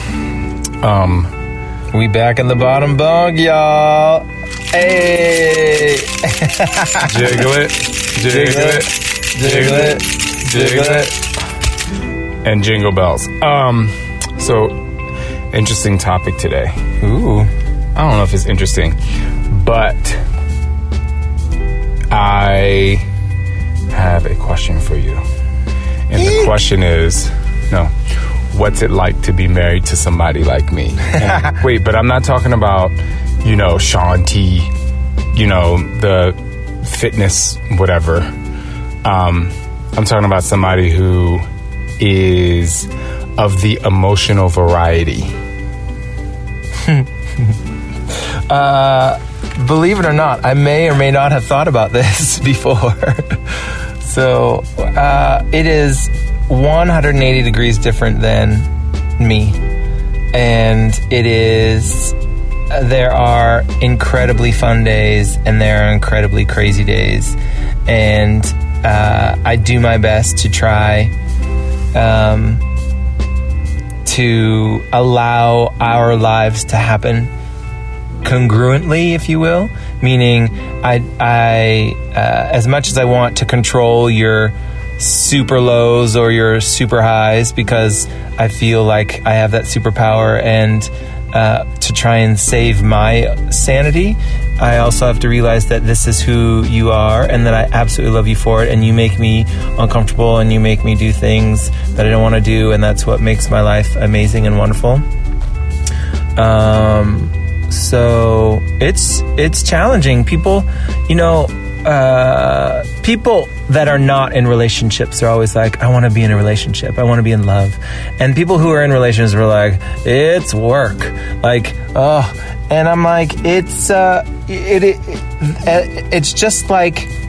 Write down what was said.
um, We back in the bottom bunk, y'all. Hey, jiggle it, jiggle it, jiggle it, jiggle it. and jingle bells. Um, so interesting topic today. Ooh, I don't know if it's interesting, but I have a question for you. And the question is no, what's it like to be married to somebody like me? And- wait, but I'm not talking about, you know, Shaun T, you know, the fitness, whatever. Um, I'm talking about somebody who is of the emotional variety. believe it or not, I may or may not have thought about this before. so uh, it is 180 degrees different than me, and it is. There are incredibly fun days, and there are incredibly crazy days, and uh, I do my best to try um, to allow our lives to happen congruently, if you will, meaning I, I uh, as much as I want to control your super lows or your super highs because I feel like I have that superpower and uh, to try and save my sanity. I also have to realize that this is who you are and that I absolutely love you for it. And you make me uncomfortable and you make me do things that I don't want to do. And that's what makes my life amazing and wonderful. Um, so it's it's challenging. People, you know, uh, people that are not in relationships are always like, I want to be in a relationship. I want to be in love. And people who are in relationships are like, it's work. Like, oh, and I'm like, it's uh, it, it, it it's just like